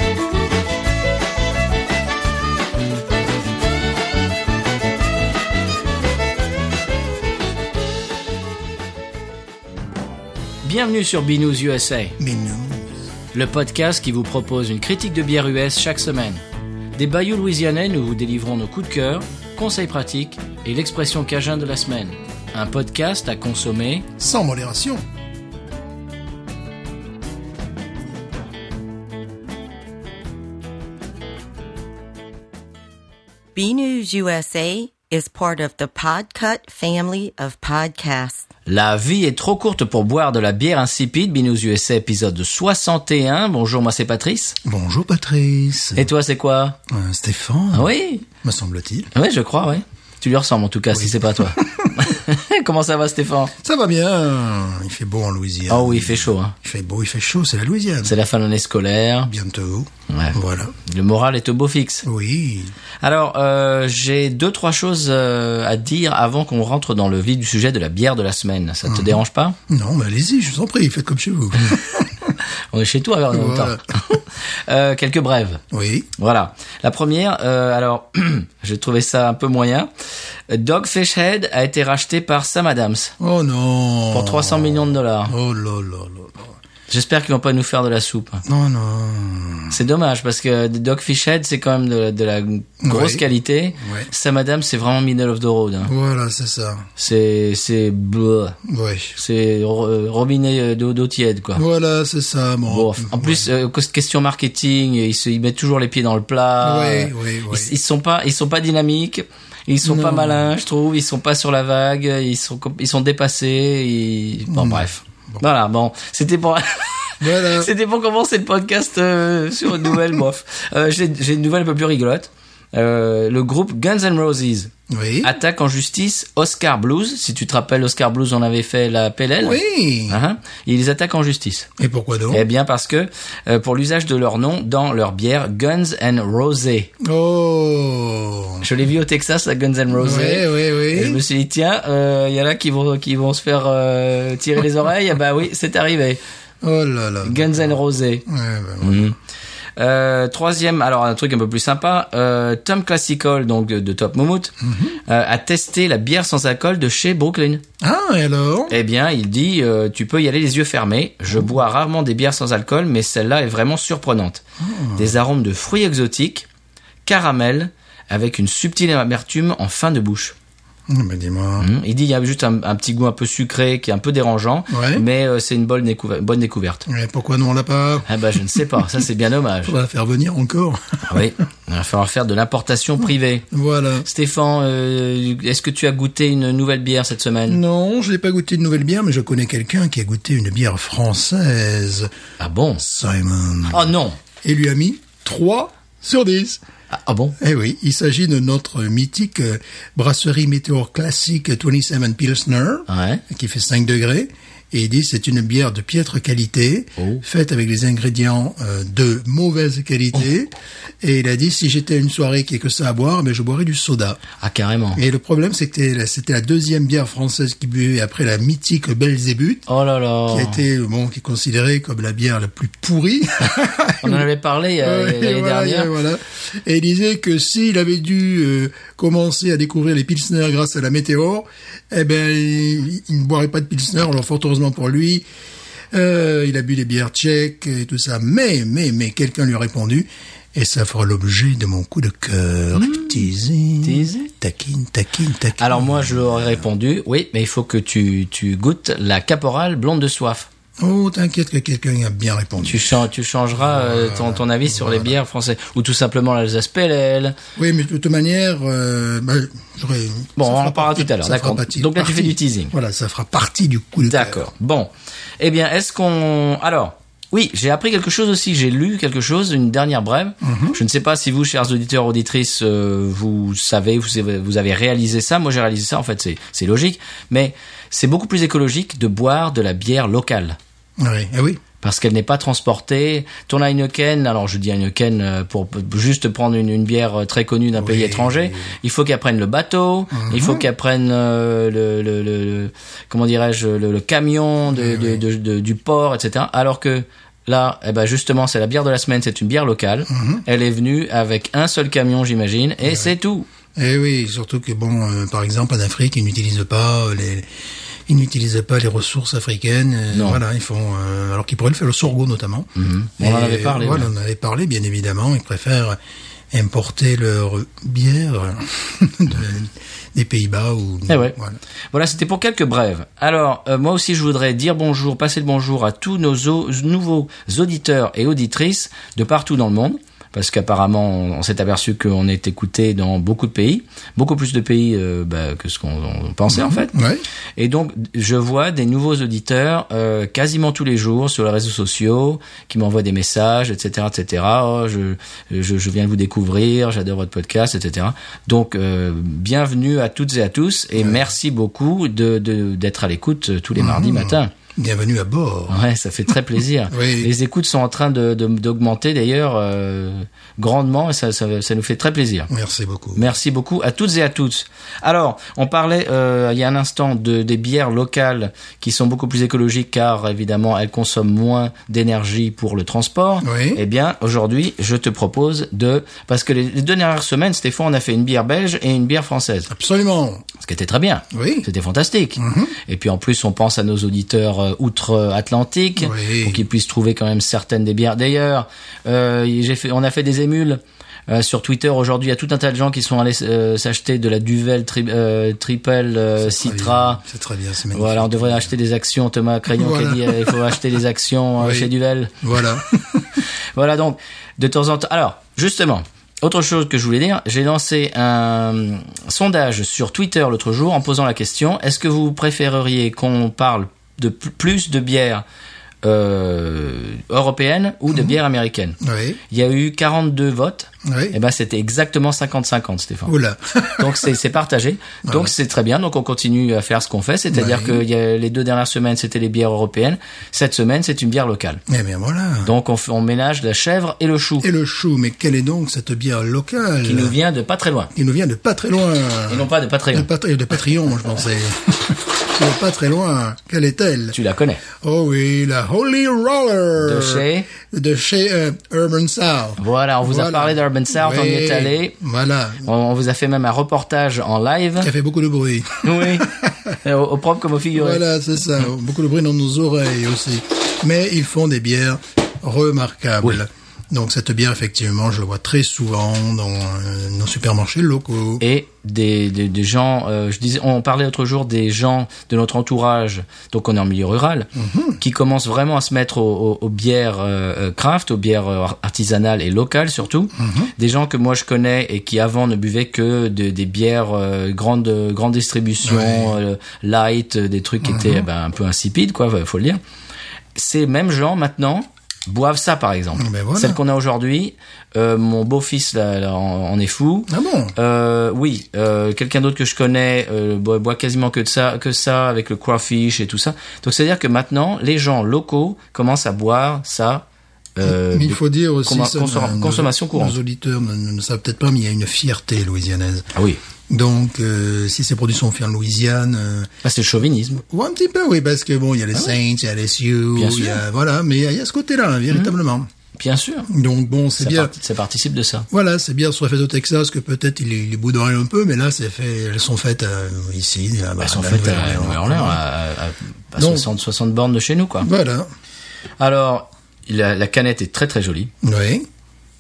Bienvenue sur Binous USA, Mais non. le podcast qui vous propose une critique de bière US chaque semaine. Des bayous louisianais, nous vous délivrons nos coups de cœur, conseils pratiques et l'expression cajun de la semaine. Un podcast à consommer. Sans modération. B News USA is part of the Podcut family of podcasts. La vie est trop courte pour boire de la bière insipide. Binous USA épisode 61. Bonjour, moi c'est Patrice. Bonjour Patrice. Et toi c'est quoi Euh, Stéphane, Ah oui me semble-t-il. Oui, je crois, oui. Tu lui ressembles en tout cas, si c'est pas toi. Comment ça va Stéphane Ça va bien. Il fait beau en Louisiane. Oh oui, il fait chaud. Hein. Il fait beau, il fait chaud, c'est la Louisiane. C'est la fin de l'année scolaire. Bientôt. Ouais. Voilà. Le moral est au beau fixe. Oui. Alors, euh, j'ai deux, trois choses euh, à dire avant qu'on rentre dans le vif du sujet de la bière de la semaine. Ça Mhm. te dérange pas Non, mais allez-y, je vous en prie, faites comme chez vous. On est chez toi vers longtemps. Voilà. euh, quelques brèves. oui. Voilà. La première, euh, alors, j'ai trouvé ça un peu moyen. Dogfish Head a été racheté par Sam Adams Oh non. pour 300 millions de dollars. Oh là là là là. J'espère qu'ils vont pas nous faire de la soupe. Non, non. C'est dommage parce que Dogfish Head, c'est quand même de, de la grosse Ouais. qualité. Ouais. Sam Adams, c'est vraiment middle of the road. hein. Voilà, c'est ça. C'est, c'est, bleu. Ouais. C'est ro- euh, robinet euh, d'eau d'eau tiède, quoi. Voilà, c'est ça. Bon. Bon, en plus, euh, cause- question marketing, euh, ils, se, ils mettent toujours les pieds dans le plat. Ouais, ouais, ouais. Ils, ils sont pas, ils sont pas dynamiques. Ils sont pas malins, je trouve. Ils sont pas sur la vague. Ils sont, com- ils sont dépassés. ils- Bon, Mm. bref. Voilà. Bon, c'était pour. Voilà. C'était pour commencer le podcast euh, sur une nouvelle, bof. Euh, J'ai j'ai une nouvelle un peu plus rigolote. Euh, le groupe Guns N' Roses Oui. attaque en justice Oscar Blues. Si tu te rappelles, Oscar Blues, on avait fait la PLL. Oui. Hein, hein. Ils attaquent en justice. Et pourquoi donc Eh bien parce que euh, pour l'usage de leur nom dans leur bière Guns N' Rosé. Oh. Je l'ai vu au Texas la Guns N' Rosé. Ouais, ouais, ouais. Et je me suis dit tiens, il y en a qui vont qui vont se faire euh, tirer les oreilles. Ah bah oui, c'est arrivé. Oh là là. Guns N' Rosé. Ouais, ben, Mhm. Euh, troisième, alors un truc un peu plus sympa, euh, Tom Classical, donc de, de Top Moumout, Mhm. euh, a testé la bière sans alcool de chez Brooklyn. Ah, et alors Eh bien, il dit, euh, tu peux y aller les yeux fermés. Je bois rarement des bières sans alcool, mais celle-là est vraiment surprenante. Des arômes de fruits exotiques, caramel, avec une subtile amertume en fin de bouche. Hum, Mais dis-moi. Mhm. Il dit, il y a juste un, un petit goût un peu sucré qui est un peu dérangeant, Ouais. mais euh, c'est une bonne, découver- bonne découverte. Mais pourquoi nous on l'a pas Ah bah je ne sais pas, ça c'est bien dommage. On va la faire venir encore. Ah Oui, il va falloir faire de l'importation privée. voilà. Stéphane, euh, est-ce que tu as goûté une nouvelle bière cette semaine Non, je n'ai pas goûté de nouvelle bière, mais je connais quelqu'un qui a goûté une bière française, Ah bon Simon. Oh non Et lui a mis 3 sur 10. Ah, ah bon Eh oui, il s'agit de notre mythique euh, brasserie météor classique 27 Pilsner, Ouais. qui fait 5 degrés. Et il dit c'est une bière de piètre qualité, Oh. faite avec des ingrédients euh, de mauvaise Oh. qualité. Et il a dit si j'étais à une soirée qui est que ça à boire, mais je boirais du soda. Ah carrément. Et le problème, c'est que c'était la- c'était la deuxième bière française qui buvait après la mythique Belzébuth, Oh là là qui a été bon, qui est considérée comme la bière la plus pourrie. On en avait parlé euh, Ouais, l'année voilà, dernière. et voilà. Et il disait que s'il avait dû euh, commencer à découvrir les pilsners grâce à la météo, eh ben il, il ne boirait pas de pilsner. Alors fort heureusement pour lui, euh, il a bu des bières tchèques et tout ça. Mais mais mais quelqu'un lui a répondu. Et ça fera l'objet de mon coup de cœur. Teasing. Mmh. Teasing. Taquine, taquine, taquine. Alors moi je leur ai répondu, oui, mais il faut que tu, tu goûtes la caporale blonde de soif. Oh, t'inquiète que quelqu'un y a bien répondu. Tu, chan- tu changeras euh, ton, ton avis sur les bières françaises. Ou tout simplement l'Alsace PLL. Oui, mais de toute manière, euh, bah, j'aurais... Bon, ça on en fera parlera partie- tout à l'heure, ça fera d'accord. partie- Donc là, tu fais partie- du teasing. Voilà, ça fera partie du coup de cœur. D'accord. Bon. Eh bien, est-ce qu'on... Alors, oui, j'ai appris quelque chose aussi. J'ai lu quelque chose, une dernière brève. Je ne sais pas si vous, chers auditeurs, auditrices, euh, vous savez, vous avez, vous avez réalisé ça. Moi, j'ai réalisé ça, en fait, c'est- c'est logique. Mais c'est beaucoup plus écologique de boire de la bière locale. Oui, eh oui. Parce qu'elle n'est pas transportée. Ton Heineken, alors je dis Heineken euh, pour pour juste prendre une, une bière euh, très connue d'un pays étranger, il faut qu'elle prenne le bateau, il faut qu'elle prenne euh, le, le- le- le- comment dirais-je le, le camion de, de- de- de- du port, etc. Alors que là, eh ben justement, c'est la bière de la semaine, c'est une bière locale. Elle est venue avec un seul camion, j'imagine, et c'est tout. Eh oui, surtout que, bon, euh, par exemple, en Afrique, ils n'utilisent pas euh, les, Ils n'utilisaient pas les ressources africaines. euh, Non. Mhm. Voilà, ils font euh, alors qu'ils pourraient le faire le sorgho notamment. On en Et, avait parlé, Voilà, ouais. on en avait parlé bien évidemment. Ils préfèrent importer leur bière de- des Pays-Bas ou. Eh ouais. voilà. Voilà, c'était pour quelques brèves. Alors, euh, moi aussi, je voudrais dire bonjour, passer le bonjour à tous nos au- nouveaux auditeurs et auditrices de partout dans le monde. Parce qu'apparemment, on, on s'est aperçu qu'on est écouté dans beaucoup de pays, beaucoup plus de pays euh, bah, que ce qu'on on pensait en fait. Ouais. Et donc, je vois des nouveaux auditeurs euh, quasiment tous les jours sur les réseaux sociaux qui m'envoient des messages, etc., etc. Oh, je, je, je viens de vous découvrir, j'adore votre podcast, etc. Donc, euh, bienvenue à toutes et à tous et merci beaucoup de de- d'être à l'écoute euh, tous les mardis matin. Bienvenue à bord. Ouais, ça fait très plaisir. Oui. Les écoutes sont en train d'augmenter de, d'augmenter d'ailleurs euh, grandement et ça, ça, ça nous fait très plaisir. Merci beaucoup. Merci beaucoup à toutes et à tous. Alors, on parlait euh, il y a un instant de, des bières locales qui sont beaucoup plus écologiques car évidemment elles consomment moins d'énergie pour le transport. Oui. Eh bien, aujourd'hui, je te propose de... Parce que les les deux dernières semaines, Stéphane, on a fait une bière belge et une bière française. Absolument. Ce qui était très bien. Oui. C'était fantastique. Et puis en plus, on pense à nos auditeurs euh, outre-Atlantique Oui. pour qu'ils puissent trouver quand même certaines des bières. D'ailleurs, euh, j'ai fait, on a fait des émules. euh, sur Twitter aujourd'hui, il y a tout un tas de gens qui sont allés euh, s'acheter de la Duvel tri- euh, Triple euh, C'est très Citra. bien. C'est très bien, c'est magnifique. Voilà, on devrait acheter des actions. Thomas Crayon qui Voilà. a dit euh, il faut acheter des actions euh, Oui. chez Duvel. Voilà. Voilà donc de temps en temps. Alors justement, autre chose que je voulais dire, j'ai lancé un sondage sur Twitter l'autre jour en posant la question est-ce que vous préféreriez qu'on parle de pl- plus de bières euh, européennes ou de bières américaines oui. Il y a eu 42 votes. Oui. Et ben c'était exactement 50-50, Stéphane. Oula. Donc c'est c'est partagé. Donc c'est très bien. Donc on continue à faire ce qu'on fait, c'est-à-dire Ouais. que il y a- les deux dernières semaines c'était les bières européennes. Cette semaine c'est une bière locale. Eh bien voilà. Donc on, fait- on ménage la chèvre et le chou. Et le chou, mais quelle est donc cette bière locale qui nous vient de pas très loin. Il nous vient de pas très loin. Et non pas de pas très De, loin. pas, très- de Patrillon, je pensais. de pas très loin. Quelle est-elle Tu la connais. Oh oui, la Holy Roller. De chez De chez euh, Urban South. Voilà, on vous a Voilà. parlé d'Urban South, on y est Oui, allé. Voilà. On- On vous a fait même un reportage en live. Ça fait beaucoup de bruit. Oui. au, au propre comme au figuré. Voilà, c'est ça. Beaucoup de bruit dans nos oreilles aussi. Mais ils font des bières remarquables. Oui. Donc cette bière, effectivement, je la vois très souvent dans euh, nos supermarchés locaux. Et des, des, des gens, euh, je disais, on parlait l'autre jour des gens de notre entourage, donc on est en milieu rural, Mmh. qui commencent vraiment à se mettre aux, aux- aux bières euh, euh, craft, aux bières euh, artisanales et locales surtout. Mmh. Des gens que moi je connais et qui avant ne buvaient que de- des bières euh, grande grande distribution, euh, light, euh, des Mmh. trucs qui étaient ben, un peu insipides, quoi, faut le dire. Ces mêmes gens maintenant boivent ça par exemple. Ben voilà. Celle qu'on a aujourd'hui, euh, mon beau-fils là, là, en, en est fou. Ah bon Euh, oui, euh, quelqu'un d'autre que je connais euh, boit, boit quasiment que de ça, que ça avec le crawfish et tout ça. Donc c'est à dire que maintenant les gens locaux commencent à boire ça. euh, Mais il faut dire aussi comma- ça, consom- nos- consommation courante. Nos auditeurs ne, ne- ne savent peut-être pas, mais il y a une fierté louisianaise. Ah oui, Donc, euh, si ces produits sont faits en Louisiane, euh, Ah, c'est le chauvinisme. ou un petit peu, oui, parce que bon, il y a les Saints, il y a les Sioux, Ah Bien il y a voilà, mais il y a ce côté-là hein, véritablement. Bien sûr, Donc bon, c'est ça, bien. parti- ça participe de ça. Voilà, c'est bien soit fait au Texas que peut-être il il les bouderaient un peu, mais là, c'est fait, elles sont faites euh, ici. là, bah, Elles sont là, faites voilà, à Nouvelle-Orléans, à, à- à- à Donc- 60, 60 bornes de chez nous quoi. Voilà. Alors la, la canette est très très jolie. Oui.